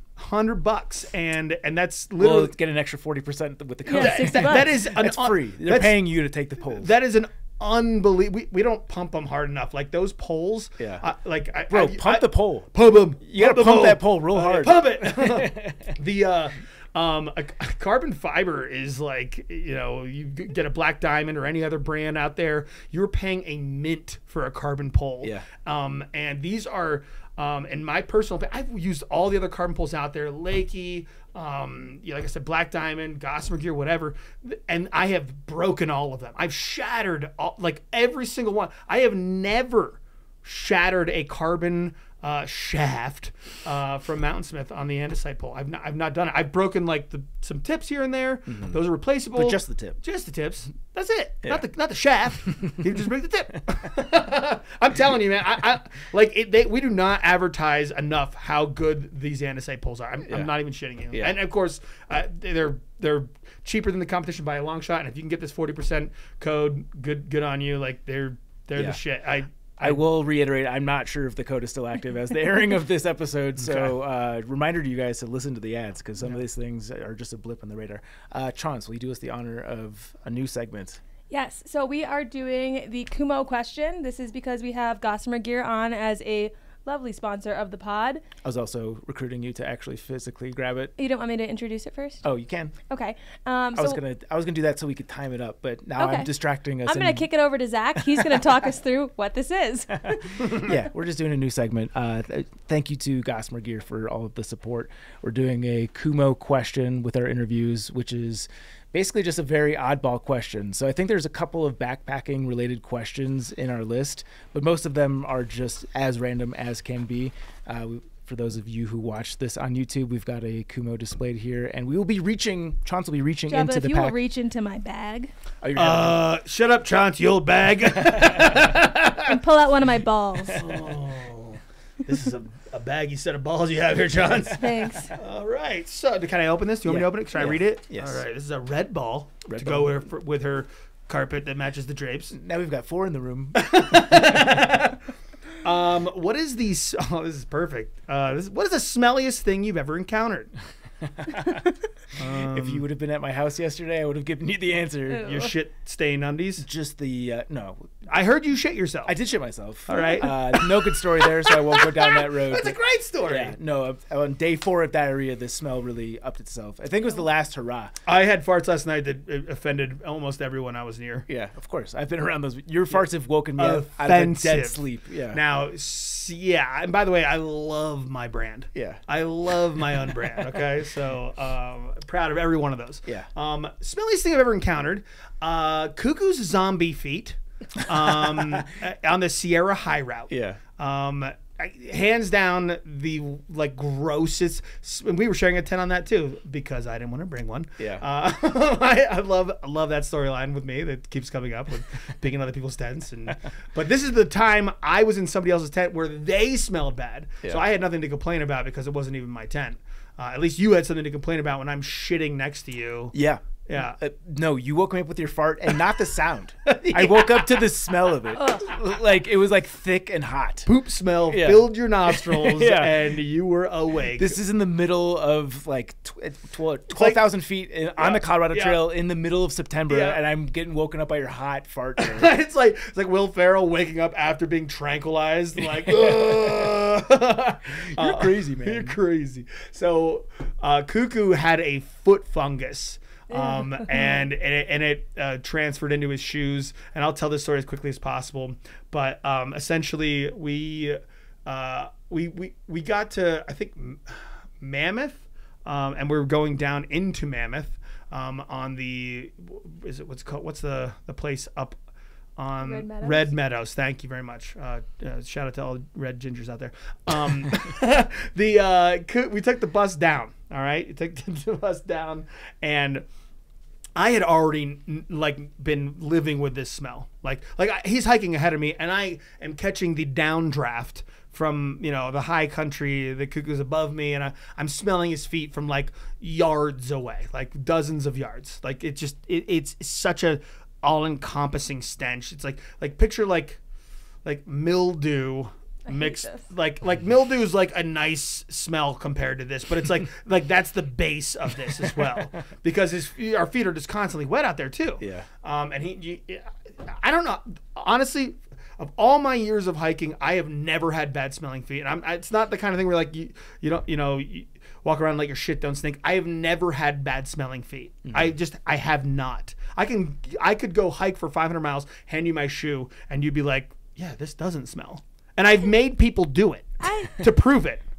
Hundred bucks, and and that's Well, literally get an extra 40% with the code. Yeah, that, that is an That's free. They're that's- paying you to take the poles. That is an unbelievable. We, we don't pump them hard enough. Like those poles. Yeah. uh, like I, Bro, I- pump I- the pole. Pump them. You gotta pump that pole real hard. Pump it. the uh, um, a, a carbon fiber is like you know you get a black diamond or any other brand out there. You're paying a mint for a carbon pole. Yeah. Um, and these are Um, and my personal, I've used all the other carbon pulls out there, Leki, um, yeah, like I said, Black Diamond, Gossamer Gear, whatever, and I have broken all of them. I've shattered all, like every single one. I have never shattered a carbon uh, shaft uh, from Mountainsmith on the andesite pole. I've not, I've not done it. I've broken like the, some tips here and there. Those are replaceable. But just the tip. Just the tips. That's it. Not the not the shaft. you just break the tip. I'm telling you, man. I, I like it, they, we do not advertise enough how good these andesite poles are. I'm, I'm not even shitting you. Yeah. And of course, uh, they're they're cheaper than the competition by a long shot. And if you can get this 40% code, good good on you. Like they're they're Yeah. the shit. I I will reiterate, I'm not sure if the code is still active as the airing of this episode. So, uh, reminder to you guys to listen to the ads because some of these things are just a blip on the radar. Uh, Chaunce, will you do us the honor of a new segment? Yes. So we are doing the Kumo question. This is because we have Gossamer Gear on as a lovely sponsor of the pod. I was also recruiting you to actually physically grab it. You don't want me to introduce it first? Oh, you can. Okay. Um, I was gonna, I was gonna do that so we could time it up, but now Okay. I'm distracting us. I'm to kick it over to Zach. He's going to talk us through what this is. yeah, we're just doing a new segment. Uh, th- thank you to Gossamer Gear for all of the support. We're doing a Kumo question with our interviews, which is basically just a very oddball question. So I think there's a couple of backpacking related questions in our list, but most of them are just as random as can be. Uh, for those of you who watch this on YouTube, we've got a Kumo displayed here, and we will be reaching. Chaunce will be reaching Jabba, into if the you pack. will reach into my bag Oh, you're uh shut up, Chaunce, you old bag. and pull out one of my balls. this is a, a baggy set of balls you have here, John. Thanks. All right. So, can I open this? Do you want me to open it? Should I read it? Yes. All right. This is a red ball Red to ball. go with her, with her carpet that matches the drapes. now we've got four in the room. Um, what is the? Oh, this is perfect. Uh, this, what is the smelliest thing you've ever encountered? if you would have been at my house yesterday, I would have given you the answer. Your shit stained undies. Just the uh, no, I heard you shit yourself. I did shit myself. All right. Uh, no good story there, so I won't go down that road. That's a great story. yeah, no. uh, On day four of diarrhea, the smell really upped itself. I think it was the last hurrah. I had farts last night that uh, offended almost everyone I was near. Yeah, of course. I've been around those. Your farts have woken me up out of a dead Offensive. sleep. Yeah. Now, s- yeah, and by the way, I love my brand. Yeah. I love my own brand. Okay, so um, proud of every one of those. Yeah. Um, smelliest thing I've ever encountered: uh, Cuckoo's zombie feet um, on the Sierra High Route. Yeah. Um, I, hands down, the like grossest. And we were sharing a ten on that too because I didn't want to bring one. Yeah. Uh, I, I love I love that storyline with me that keeps coming up with in other people's tents. And but this is the time I was in somebody else's tent where they smelled bad, yeah. so I had nothing to complain about because it wasn't even my tent. Uh, at least you had something to complain about when I'm shitting next to you. Yeah. Yeah. Uh, no, you woke me up with your fart and not the sound. I woke up to the smell of it. Like it was like thick and hot. Poop smell Yeah. filled your nostrils, Yeah. and you were awake. This is in the middle of like tw- uh, tw- 12,000 feet in, on the Colorado yeah. Trail in the middle of September, Yeah. and I'm getting woken up by your hot fart. it's like it's like Will Ferrell waking up after being tranquilized, like "Ugh." You're crazy, man. You're crazy. So, uh, Cuckoo had a foot fungus. Um, and and it, and it uh, transferred into his shoes. And I'll tell this story as quickly as possible. But um, essentially, we uh, we we we got to I think Mammoth, um, and we are going down into Mammoth um, on the is it what's called what's the the place up on Red Meadows? Red Meadows. Thank you very much. Uh, uh, shout out to all red gingers out there. Um, the uh, we took the bus down. All right, we took the bus down, and I had already like been living with this smell. Like like I, he's hiking ahead of me, and I am catching the downdraft from you know the high country. The cuckoo's above me, and I, I'm smelling his feet from like yards away, like dozens of yards. Like it just it, it's such a all-encompassing stench. It's like like picture like like mildew mixed like like mildew is like a nice smell compared to this but it's like like that's the base of this as well because his our feet are just constantly wet out there too. Yeah. um and he you, i don't know. Honestly of all my years of hiking i have never had bad smelling feet and i'm it's not the kind of thing where like you you don't you know you walk around like your shit don't stink. I have never had bad smelling feet. I just i have not. I can i could go hike for 500 miles hand you my shoe and you'd be like yeah this doesn't smell and I've made people do it. I to prove it.